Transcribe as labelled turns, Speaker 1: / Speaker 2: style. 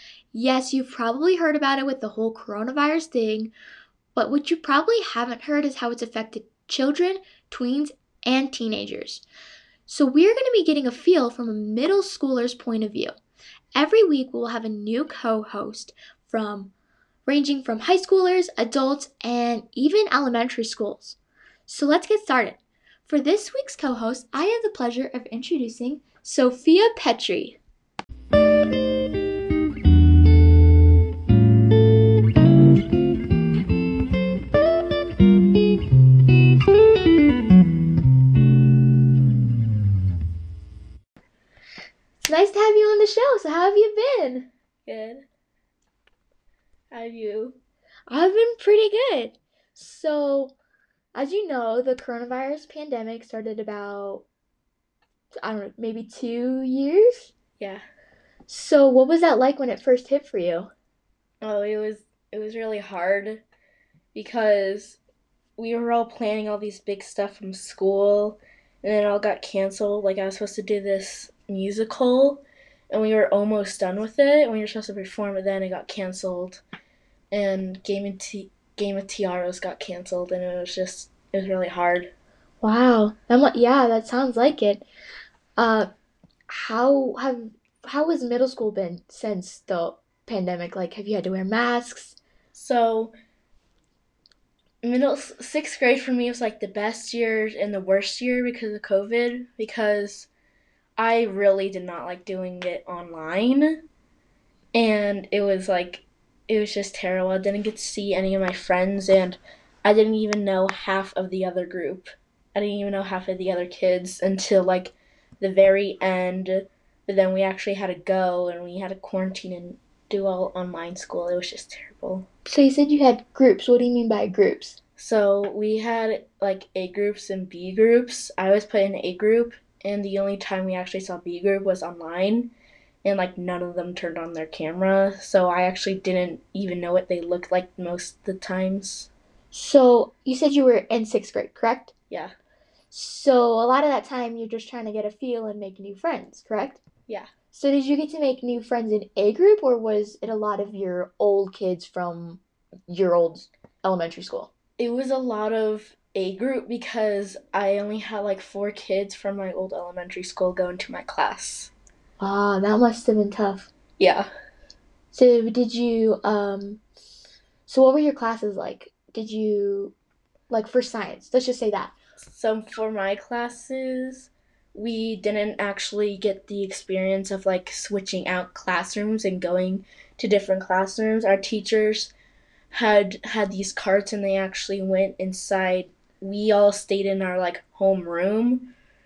Speaker 1: Yes, you've probably heard about it with the whole coronavirus thing, but what you probably haven't heard is how it's affected children, tweens, and teenagers. So, we're going to be getting a feel from a middle schooler's point of view. Every week, we'll have a new co host from ranging from high schoolers, adults, and even elementary schools. So let's get started. For this week's co host, I have the pleasure of introducing Sophia Petree. It's nice to have you on the show. So, how have you been?
Speaker 2: Good. How have you?
Speaker 1: I've been pretty good. So, as you know, the coronavirus pandemic started about, I don't know, maybe two years?
Speaker 2: Yeah.
Speaker 1: So, what was that like when it first hit for you?
Speaker 2: Oh, it was it was really hard because we were all planning all these big stuff from school and then it all got canceled. Like I was supposed to do this musical and we were almost done with it and we were supposed to perform it then it got canceled and Game T- Game of Tiaras got canceled and it was just it was really hard.
Speaker 1: Wow. That yeah, that sounds like it. Uh, how have how has middle school been since the pandemic? Like, have you had to wear masks?
Speaker 2: So middle sixth grade for me was like the best year and the worst year because of COVID because I really did not like doing it online and it was like it was just terrible. I didn't get to see any of my friends and I didn't even know half of the other group. I didn't even know half of the other kids until like the very end. But then we actually had to go and we had to quarantine and do all online school. It was just terrible.
Speaker 1: So you said you had groups. What do you mean by groups?
Speaker 2: So we had like A groups and B groups. I was put in A group, and the only time we actually saw B group was online, and like none of them turned on their camera. So I actually didn't even know what they looked like most of the times.
Speaker 1: So you said you were in sixth grade, correct?
Speaker 2: Yeah.
Speaker 1: So a lot of that time you're just trying to get a feel and make new friends, correct?
Speaker 2: Yeah.
Speaker 1: So did you get to make new friends in A group, or was it a lot of your old kids from your old elementary school?
Speaker 2: It was a lot of A group because I only had like four kids from my old elementary school going to my class.
Speaker 1: Ah, that must have been tough.
Speaker 2: Yeah.
Speaker 1: So did you um so what were your classes like? Did you like for science? Let's just say that.
Speaker 2: So for my classes, we didn't actually get the experience of like switching out classrooms and going to different classrooms. Our teachers had had these carts and they actually went inside. We all stayed in our like home room